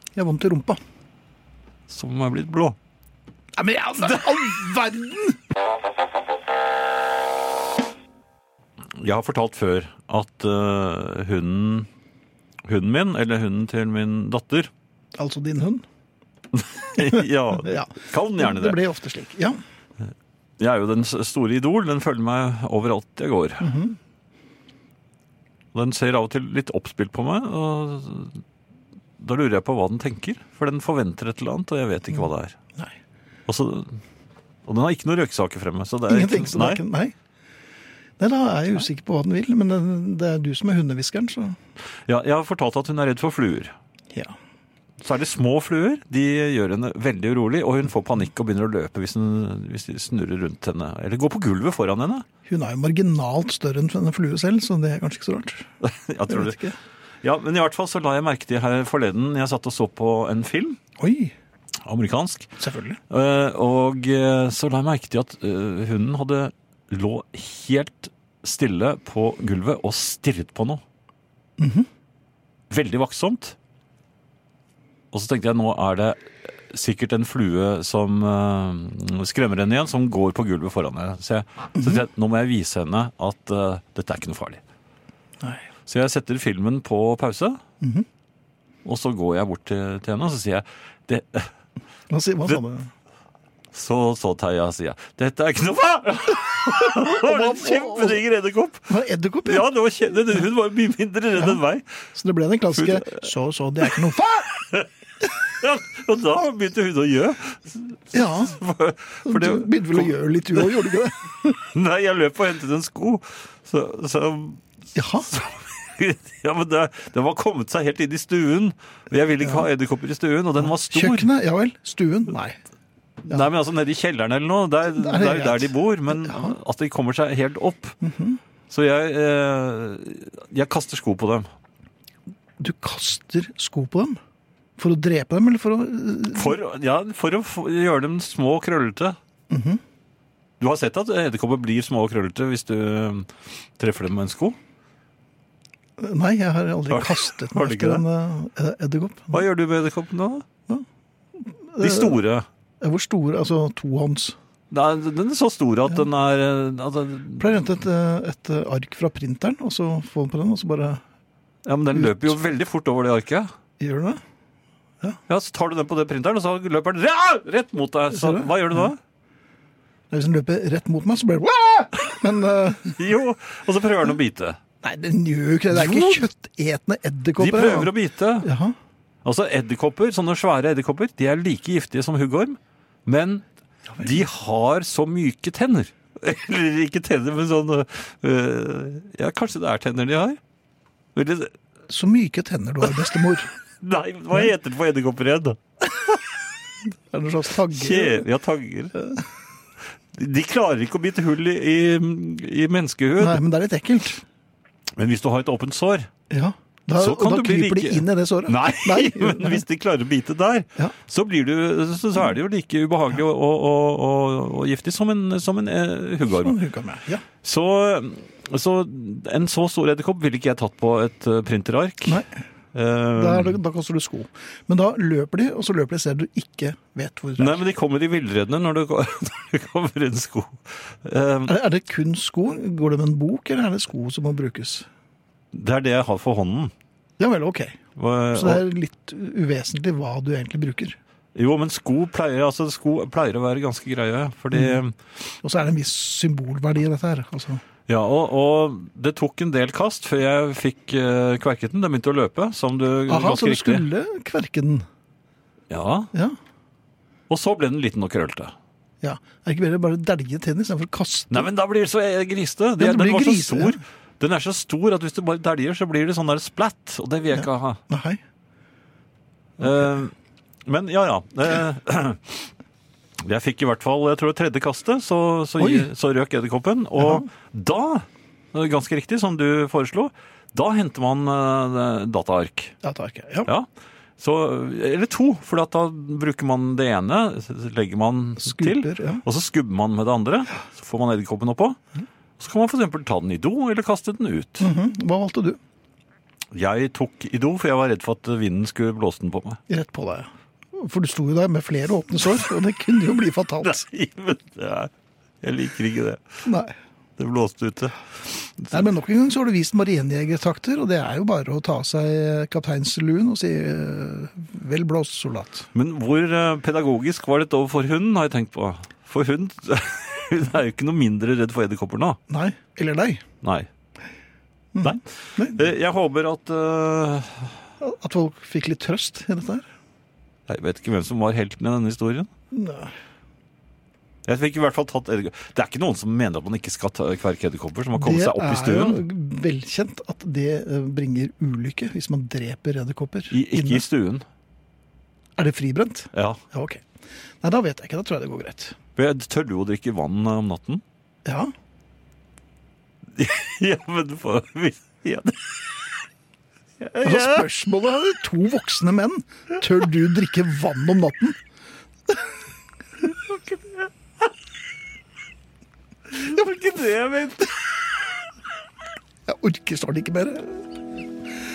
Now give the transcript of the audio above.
Jeg er vondt i rumpa. Som om jeg er blitt blå. Nei, men altså, all verden! Jeg har fortalt før at eh, hunden, hunden min, eller hunden til min datter Altså din hund. Ja, Ja. kall den gjerne Det det. ble ofte slik. Ja. Jeg er jo den s- store idol. Den følger meg overalt jeg går. Mhm. Den ser av og til litt oppspilt på meg, og da lurer jeg på hva den tenker. For den forventer et eller annet, og jeg vet ikke hva det er. Nei. Og, så, og den har ikke noen røyksaker fremme. Så det er Ingenting. Ikke, Så det nei, er ikke, nei. Nei, da er jeg usikker på hva den vil, men det, det er du som er hundehviskeren, så ja, jeg har fortalt at hun er redd for fluer. ja. Særlig små fluer. De gjør henne veldig urolig, og hun får panikk og begynner å løpe hvis, hun, hvis de snurrer rundt henne. Eller går på gulvet foran henne. Hun er jo marginalt større enn en flue selv, så det er kanskje ikke så rart. Jeg Jeg tror vet det. ikke. Ja, men i hvert fall så la jeg merke til her forleden jeg satt og så på en film, Oi, amerikansk, selvfølgelig. eh, og eh, så la jeg merke til at eh, hunden hadde lå helt stille på gulvet og stirret på noe. Veldig vaktsomt. Og så tenkte jeg, nå er det sikkert en flue som eh, skremmer henne igjen, som går på gulvet foran henne. Så, jeg, så tenkte jeg, nå må jeg vise henne at eh, dette er ikke noe farlig. Nei. Så jeg setter filmen på pause, og så går jeg bort til, til henne og så sier jeg det, Hva, si- hva sa du? Så så Terje sier jeg, 'Dette er ikke noe farlig!' Det var en kjempediger edderkopp. Hva, Edderkopp, ja. Ja, det var kje- det- hun var mye mindre redd enn meg. Så det ble den klassiske Så, så, det er ikke noe far! Ja, og da begynte hun å gjø. Ja. For, for Du det, begynte vel å gjøre litt du òg, gjorde du ikke det? nei, jeg løp og hentet en sko. Så, så Jaha. ja, men det, Den var kommet seg helt inn i stuen. og Jeg ville ikke ha edderkopper i stuen, og den var stor. Kjøkkenet, ja vel. Stuen, nei. Nei, men altså nede i kjelleren eller noe, det er, det er er, jo greit. Mhm. der de bor, men at de kommer seg helt opp. Så jeg, eh, jeg kaster sko på dem. Du kaster sko på dem. For å drepe dem, eller for å For, ja, for å få- gjøre dem små og krøllete. Mhm. Du har sett at edderkopper blir små og krøllete hvis du eh, treffer dem med en sko? Nei, jeg har aldri kastet har meg du etter ikke en eh, edderkopp. Hva gjør du med edderkoppene da? De store. Hvor store? Altså tohånds? Nei, den er så stor at den er eh, at den- Pleier å hente et, eh, et ark fra printeren, og så få den på den, og så bare Ja, men den løper jo veldig fort over det arket. gjør du det. Ja, Så tar du den på det printeren, og så løper den ra- rett mot deg. Ser Så, du? hva gjør du da? Hvis den løper liksom rett mot meg, så blir det Wah! Men eh, Jo, og så prøver den å bite. nei, den gjør jo ikke det. Det er ikke kjøttetende De edderkopper. prøver å bite. Jaha. Altså edderkopper, sånne svære edderkopper, de er like giftige som huggorm, men de har så myke tenner. Eller ikke tenner, men sånn øh, Ja, kanskje det er tenner de har? Eller, Så myke tenner du har, bestemor. nei, hva heter det for edderkopper igjen? da? Det er noen slags tagger. Kje- Ja, tagger. De klarer ikke å bite hull i, i, i Nei, menneskehud. men det er litt ekkelt. Men hvis du har et åpent sår, Ja. Da, Så kan og da du bli kryper de like- inn i det såret. Nei, Nei. men hvis de klarer å bite der, Ja. så, blir du, så, så er det jo like ubehagelig og, og, og, og, og giftig som en, som en eh, huggorm. Sånn hugger han meg. Ja. Så, så en så stor edderkopp ville ikke jeg tatt på et eh, printerark. Nei, Eh, da, er det, da kaster du sko. Men da løper de, og så løper de selv du ikke vet hvor det Nei, er. men de kommer i villredene når det når det kommer en sko. Eh, Er det, er det kun sko? Går det med en bok, eller er det sko som må brukes? Det er det jeg har for hånden. Ja vel, ok. Hva- Så det er litt uvesentlig hva du egentlig bruker. Jo, men sko pleier, altså, sko pleier å være ganske greie. Fordi, Mm. Og så er det en viss symbolverdi i dette her. Altså. ja, og, og det tok en del kast før jeg fikk eh, kverket den. Den begynte å løpe, som du Aha, ganske så du riktig. skulle kverke den. Ja, Ja. Og så ble den liten og krøllete. ja. Er det ikke bedre å bare delje tennis istedenfor å kaste? Nei, men da blir det så eh, grisete. Det- Ja, det blir den var grise, så stor. Den er så stor at hvis du bare deljer, så blir det sånn der splatt. Og det vil jeg ikke ha. Nei. Eh, men ja, ja. Eh, jeg fikk i hvert fall jeg tror det tredje kastet, så, så, Oi. så røk edderkoppen. Og da, eh, ganske riktig som du foreslo, da henter man eh, dataark. Ja, tar ikke. Ja. Ja. Så, eh, eller to, for at da bruker man det ene, så legger man Skulper, til, ja. og så skubber man med det andre. Så får man edderkoppen oppå. Så kan man f.eks. ta den i do, eller kaste den ut. Mhm. Hva valgte du? Jeg tok i do, for jeg var redd for at vinden skulle blåse den på meg. Rett på deg. For du sto jo der med flere åpne sår, og det kunne jo bli fatalt. Nei, men det er, jeg liker ikke det. Nei. Det blåste ute. Nei, men Nok en gang så har du vist marinejegertakter, og det er jo bare å ta av seg eh, kapteinsluen og si eh, 'vel blåst, soldat'. Men hvor eh, pedagogisk var dette overfor hunden, har jeg tenkt på. For hun, hun er jo ikke noe mindre redd for edderkopper nå. Nei. Eller nei. Nei. Nei. Nei. Eh, Jeg håper at eh, At folk fikk litt trøst i dette her. Jeg vet ikke hvem som var helten i denne historien. Nei. Jeg fikk i hvert fall tatt edderkopper. Det er ikke noen som mener at man ikke skal ta- kverke edderkopper, som har Det kommet seg opp i er jo stuen. velkjent at det eh, bringer ulykke hvis man dreper edderkopper. I, ikke inne. i stuen. Er det fribrent? Ja. Ja, ok. Nei, da vet jeg ikke. Da tror jeg det går greit. For jeg tør jo å drikke vann eh, om natten. Ja. Ja, men du får ja, det- Altså, spørsmålet er det to voksne menn. Tør du drikke vann om natten? Det var ikke det jeg mente. Jeg orker snart ikke mer.